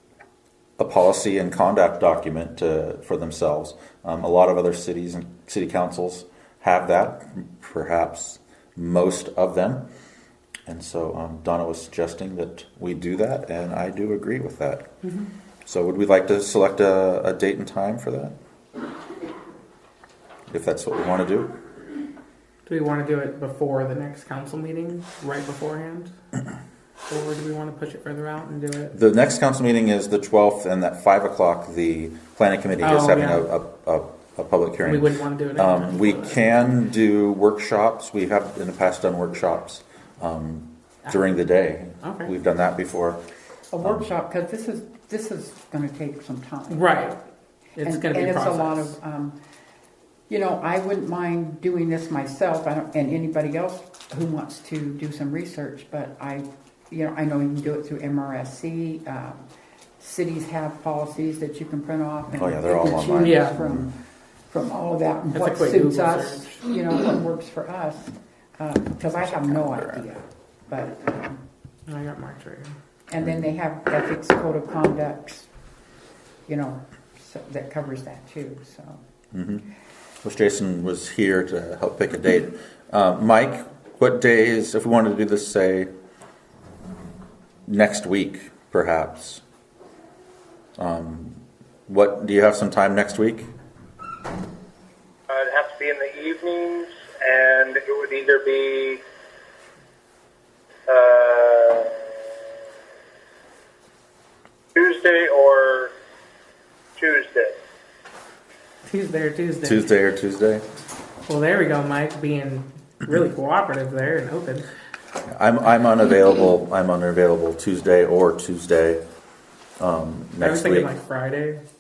a policy and conduct document to, for themselves. Um, a lot of other cities and city councils have that, perhaps most of them. And so um, Donna was suggesting that we do that, and I do agree with that. So, would we like to select a, a date and time for that? If that's what we want to do? Do we want to do it before the next council meeting, right beforehand? Or do we want to push it further out and do it? The next council meeting is the 12th, and at 5 o'clock, the planning committee is Oh, having yeah. a, a, a, a public hearing. We wouldn't want to do it. Um, anytime. we can do workshops. We have in the past done workshops um, during the day. Ah. Okay. We've done that before. Um, a workshop, because this is, this is going to take some time. Right. It's And- going to be a And it's a lot process. of, um, you know, I wouldn't mind doing this myself, I don't, and anybody else who wants to do some research, but I, you know, I know you can do it through MRSC. um, Cities have policies that you can print off. and Oh, yeah, they're all you can choose online. Yeah. From, from all of that, and That's a what quick suits Google us, search. you know, what works for us, because I have no idea, but, um, I got marked right here. and then they have ethics code of conducts, you know, so that covers that too, so. Which Jason was here to help pick a date. Uh, Mike, what days, if we wanted to do this, say, next week, perhaps? Um, what, do you have some time next week? Uh, it'd have to be in the evenings, and it would either be uh, Tuesday or Tuesday. Tuesday or Tuesday. Tuesday or Tuesday? Well, there we go, Mike, being really cooperative there and open. I'm, I'm unavailable, I'm unavailable Tuesday or Tuesday, um, I was next thinking week. like Friday.